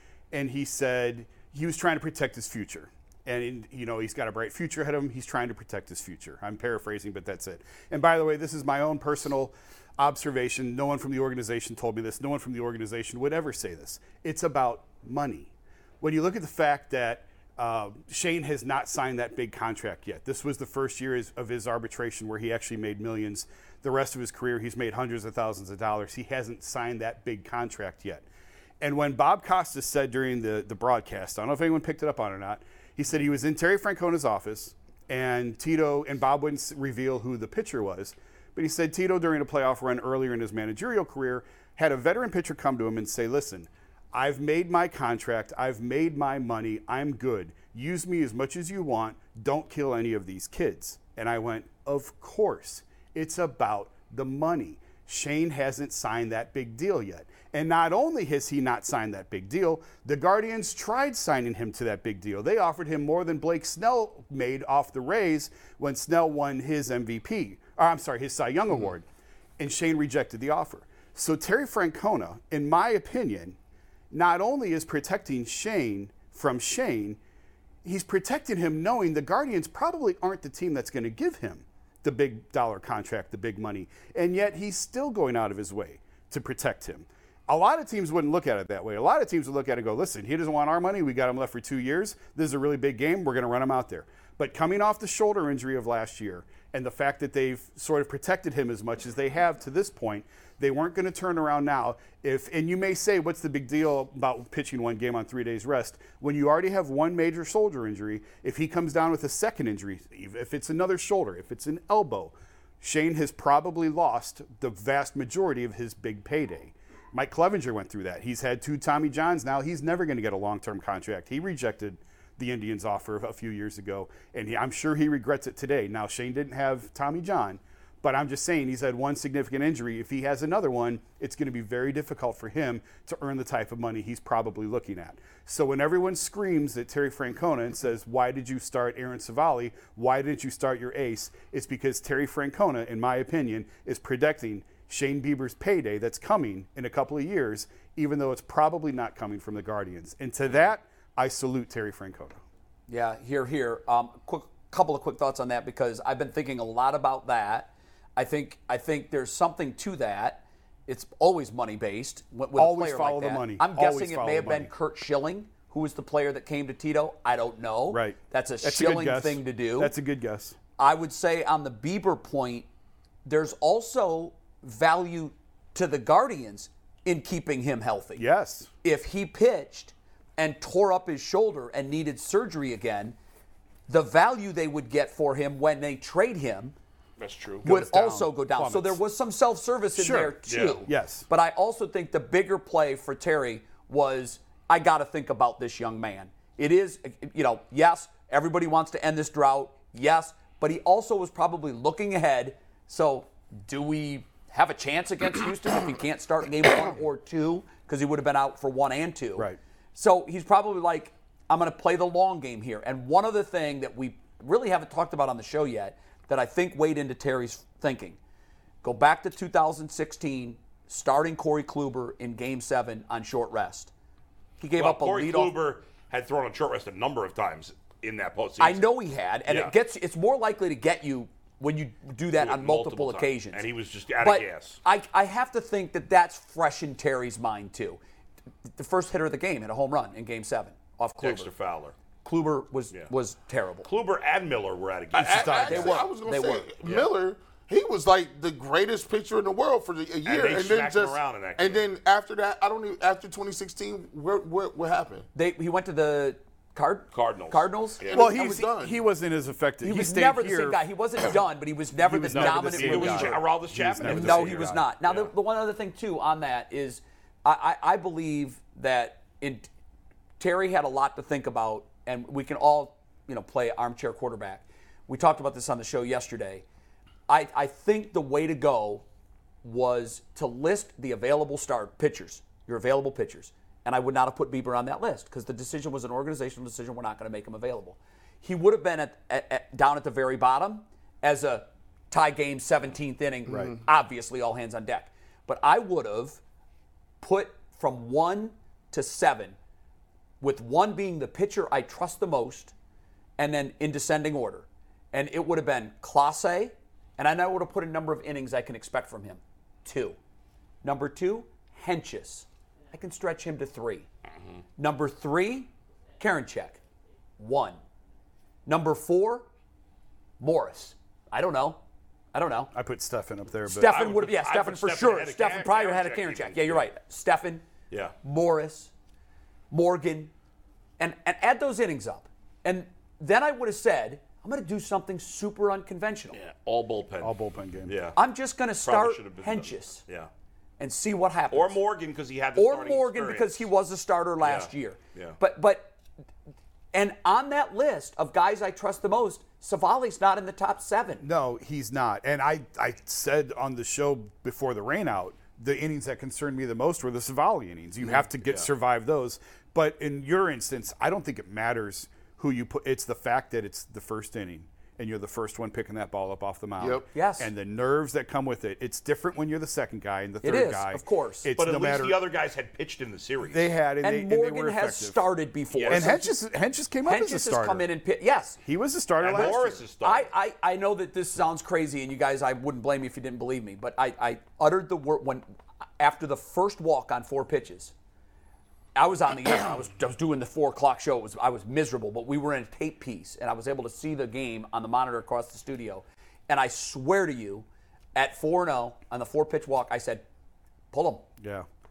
and he said he was trying to protect his future, and you know he's got a bright future ahead of him. He's trying to protect his future. I'm paraphrasing, but that's it. And by the way, this is my own personal observation. No one from the organization told me this. No one from the organization would ever say this. It's about money when you look at the fact that uh, Shane has not signed that big contract yet, this was the first year is- of his arbitration where he actually made millions. The rest of his career, he's made hundreds of thousands of dollars. He hasn't signed that big contract yet. And when Bob Costas said during the, the broadcast, I don't know if anyone picked it up on or not, he said he was in Terry Francona's office and Tito and Bob wouldn't s- reveal who the pitcher was. But he said Tito, during a playoff run earlier in his managerial career, had a veteran pitcher come to him and say, Listen, I've made my contract. I've made my money. I'm good. Use me as much as you want. Don't kill any of these kids. And I went, Of course. It's about the money. Shane hasn't signed that big deal yet. And not only has he not signed that big deal, the Guardians tried signing him to that big deal. They offered him more than Blake Snell made off the Rays when Snell won his MVP, or uh, I'm sorry, his Cy Young Award. And Shane rejected the offer. So Terry Francona, in my opinion, not only is protecting Shane from Shane, he's protecting him knowing the Guardians probably aren't the team that's going to give him the big dollar contract, the big money. And yet he's still going out of his way to protect him. A lot of teams wouldn't look at it that way. A lot of teams would look at it and go, listen, he doesn't want our money. We got him left for two years. This is a really big game. We're going to run him out there. But coming off the shoulder injury of last year and the fact that they've sort of protected him as much as they have to this point, they weren't going to turn around now. If and you may say, what's the big deal about pitching one game on three days rest when you already have one major shoulder injury? If he comes down with a second injury, if it's another shoulder, if it's an elbow, Shane has probably lost the vast majority of his big payday. Mike Clevenger went through that. He's had two Tommy Johns now. He's never going to get a long term contract. He rejected the Indians' offer a few years ago, and he, I'm sure he regrets it today. Now, Shane didn't have Tommy John, but I'm just saying he's had one significant injury. If he has another one, it's going to be very difficult for him to earn the type of money he's probably looking at. So when everyone screams at Terry Francona and says, "Why did you start Aaron Savali? Why didn't you start your ace?" It's because Terry Francona, in my opinion, is predicting Shane Bieber's payday that's coming in a couple of years, even though it's probably not coming from the Guardians. And to that, I salute Terry Francona. Yeah, here, here. Um, quick, couple of quick thoughts on that because I've been thinking a lot about that. I think I think there's something to that. It's always money based. With with a Always player follow like the that. money. I'm Always guessing it follow may the have been money. Kurt Schilling, who was the player that came to Tito. I don't know. Right. That's a That's a good Schilling guess. thing to do. That's a good guess. I would say on the Bieber point, there's also value to the Guardians in keeping him healthy. Yes. If he pitched and tore up his shoulder and needed surgery again, the value they would get for him when they trade him That's true. would down, also go down. So plummets. there was some self service in Sure. there too. Yeah. Yes. But I also think the bigger play for Terry was I got to think about this young man. It is, you know, yes, everybody wants to end this drought. Yes, but he also was probably looking ahead. So do we have a chance against Houston if he can't start game one or two because he would have been out for one and two? Right. So he's probably like, I'm going to play the long game here. And one other thing that we really haven't talked about on the show yet that I think weighed into Terry's thinking go back to 2016, starting Corey Kluber in game seven on short rest. He gave Well, up a Corey lead Kluber had thrown on short rest a number of times in that postseason. I know he had, and Yeah. it gets it's more likely to get you when you do that Do it on multiple, multiple times. occasions. And he was just out of but gas. I, I have to think that that's fresh in Terry's mind too. The first hitter of the game hit a home run in game seven off Kluber. Dexter Fowler. Kluber was was terrible. Kluber and Miller were out of I, gas. I- They actually, were. I was going to They say, uh, were. Miller, he was like the greatest pitcher in the world for the, a year. they then smacked him just, around in that and game. then after that, I don't even, after 2016, where, where, what happened? They he went to the card Cardinals. Cardinals. Yeah. Well, I was he's, done. he wasn't as effective. He was stayed never the here same guy. He wasn't done, but he was never was the never the dominant same it was guy. reliever. Cha- Aroldis Chapman. never the No, same he guy. was not. Now, the, the one other thing too on that is, I, I, I believe that in Terry had a lot to think about, and we can all, you know, play armchair quarterback. We talked about this on the show yesterday. I, I think the way to go was to list the available start pitchers, your available pitchers, and I would not have put Bieber on that list because the decision was an organizational decision. We're not going to make him available. He would have been at, at, at- down at the very bottom as a tie game, 17th inning. Right. Obviously, all hands on deck. But I would have put from one to seven with one being the pitcher I trust the most, and then in descending order. And it would have been Classe, and I know I would have put a number of innings I can expect from him. Two. Number two, Henches. I can stretch him to 3 Number three, Karinchek. One. Number four, Morris. I don't know. I don't know. I put Stefan up there. But I Stefan would would have, yeah, put- I'd Stefan put for Stefan sure. ahead of Stefan Karen- probably had a Karen Karen check check. even. Yeah, you're Yeah. right. Stefan, Yeah. Morris, Morgan, and, and add those innings up. And then I would have said, I'm going to do something super unconventional. Yeah, all bullpen. All bullpen game. Yeah. I'm just going to Probably start should have been done. Henches Yeah. and see what happens. Or Morgan because he had the or starting Morgan because experience. he was a starter last Yeah. year. Yeah. But but and on that list of guys I trust the most, Savali's not in the top seven. No, he's not. And I, I said on the show before the rainout, the innings that concerned me the most were the Savali innings. You have to get survive those. But in your instance, I don't think it matters who you put. It's the fact that it's the first inning and you're the first one picking that ball up off the mound. Yep. Yes. And the nerves that come with it. It's different when you're the second guy and the third is, guy. of course. It's But at no least matter the other guys had pitched in the series. they had and, And they, and they Morgan were has effective. started before. And So Henches, Henches came up Henches as a has starter. come in and pit. Yes. he was a starter and last Morris year. is starting. I, I, I know that this sounds crazy, and you guys, I wouldn't blame you if you didn't believe me, but I, I uttered the word when after the first walk on four pitches. I was on the air. I was, I was doing the four o'clock show. It was, I was miserable, but we were in a tape piece, and I was able to see the game on the monitor across the studio. And I swear to you, at 4 0 on the four pitch walk, I said, pull him. Yeah.